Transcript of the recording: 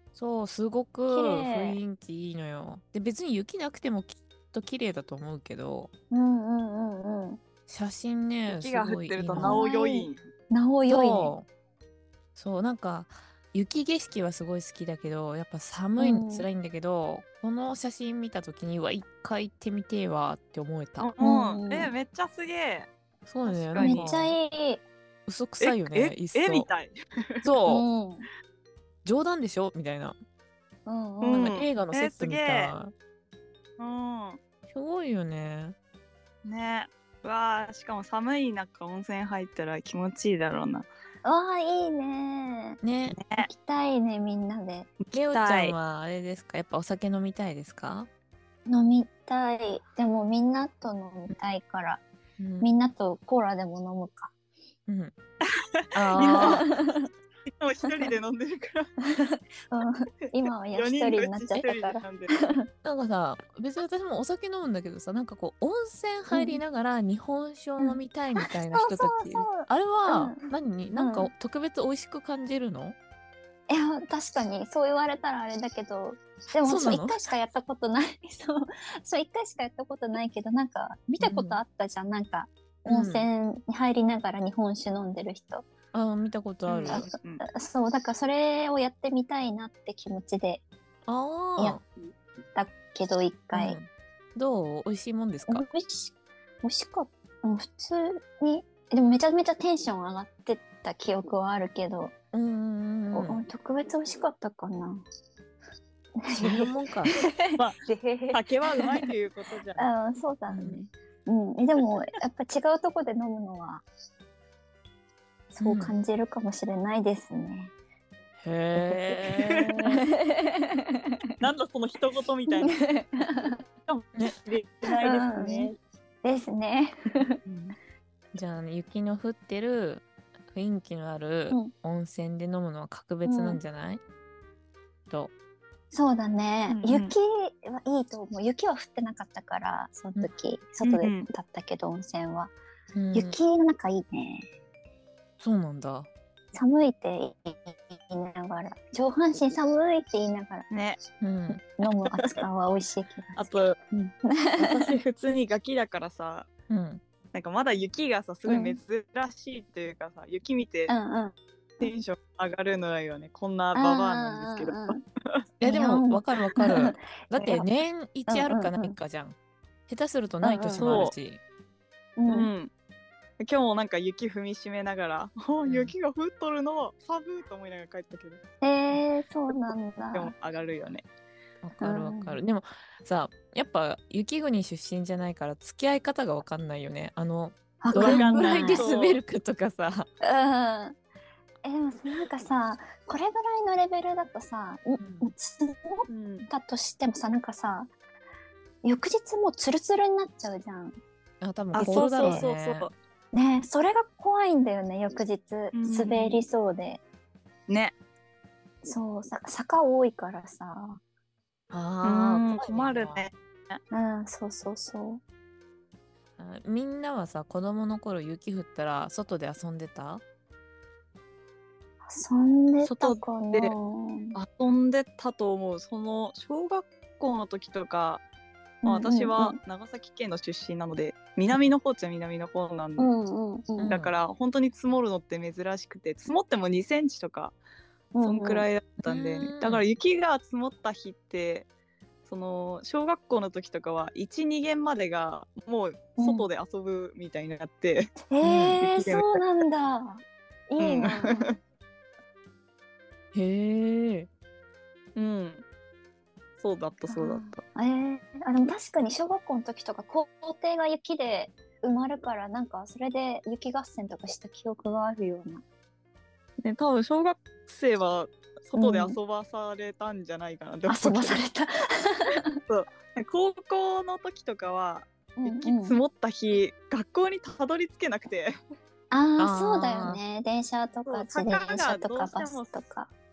そうすごく綺麗雰囲気いいのよで別に雪なくてもきっと綺麗だと思うけどうんうんうんうん写真ね雪すが降っごいいているとのなお良いなお良いねそうそうなんか雪景色はすごい好きだけどやっぱ寒いの辛いんだけど、この写真見た時にうわ一回行ってみてえわって思えた、うん、うんえめっちゃすげえそうだ確よかねめにっちゃいい、嘘くえさいよねえいっそえみたいそう、うん冗談でしょみたいな、うんううんんなんか映画のセットみたいえな、うんすごいよねねうわあしかも寒い中温泉入ったら気持ちいいだろうなわあいいねね行きたいねみんなでレオちたゃい んはあれですかやっぱお酒飲みたいですか、飲みたいでもみんなと飲みたいからうんみんなとコーラでも飲むかうんみんなあーいつも一人で飲んでるからうん 今は4一人になっちゃったから飲ん でるなんかさ別に私もお酒飲むんだけどさなんかこう温泉入りながら日本酒を飲みたいみたいな人たち、うん そうそうそうあれはうん何、なんか特別美味しく感じるの、いや確かにそう言われたらあれだけどでもそうそなうの一回しかやったことないそうそう一回しかやったことないけどなんか見たことあったじゃん、なんかうん温泉に入りながら日本酒飲んでる人、あ見たことある、んあうんそうだからそれをやってみたいなって気持ちでいあやだけど一ー、回う、んどう美味しいもんです美か、味し美味しかったうん普通にでもめちゃめちゃテンション上がってた記憶はあるけど、うんうんうんうおん特別美味しかったかなそんなもん か酒はうまいということじゃんあそうだね、うんえでもやっぱ違うとこで飲むのはそう感じる かもしれないですね、へえなんだその一言みたいな。かもしれないですね。ですね。じゃあ、ね、雪の降ってる雰囲気のあるうん温泉で飲むのは格別なんじゃない、とそうだね。うんうん雪はいいと思う。雪は降ってなかったから、その時、外で立ったけど、温泉は。うん雪の中いいね。そうなんだ寒いって言いながら、上半身寒いって言いながら、ね。うん飲む熱感は美味しい気があすと、る。私普通にガキだからさ、うんなんかまだ雪がさ、すごい珍しいというかさ、雪見てうんうんうん。テンション上がるのよね。こんなババアなんですけど。うんうんうんいやでもうんわかるわかるだっいてや年一あるかないかじゃん,、下手するとない年もあるし、うんううんん。今日もなんか雪踏みしめながら、 おー雪が降っとるの、寒いと思いながら帰ったけど、えー、そうなんでもだ。上がるよね。わかるわかる。でもさ、やっぱ雪国出身じゃないから付き合い方がわかんないよね。あの、わどわれかんぐないらいで滑るかとかさ。うん。え、でもなんかさ、これぐらいのレベルだとさ、んうん積もうん。ったとしてもさ、なんかさ、翌日もうツルツルになっちゃうじゃん。あ、多分あ、こそこうだそろううね。そうそねえそれが怖いんだよね、翌日うん。滑りそうで。う。ね。そうさ、坂多いからさ。うんああ、困るね。。うん、そうそうそう。あみんなはさ、子供の頃雪降ったら外で遊んでた遊んでたかな。外で遊んでたと思うその小学校の時とか、まあ、うんうんうん私は長崎県の出身なので、南の方っちゃ南の方なんで、うんうんうん。だから本当に積もるのって珍しくて積もっても2センチとかそんくらい。いだったんで、うんだから雪が積もった日ってその小学校の時とかは12限までがもう外で遊ぶみたいになって、えうー、んそうなんだ。いいな。へえ。うん、 そうだった そうだった。えー、あでも確かに小学校の時とか校庭が雪で埋まるからなんかそれで雪合戦とかした記憶があるような。ね、多分小学生は外で遊ばされたんじゃないかな、 でも遊ばされた。高校の時とかはうんうん雪積もった日、学校にたどり着けなくてああーあそうだよね。電車とか自そう転車とか坂がどバうしてもスとか。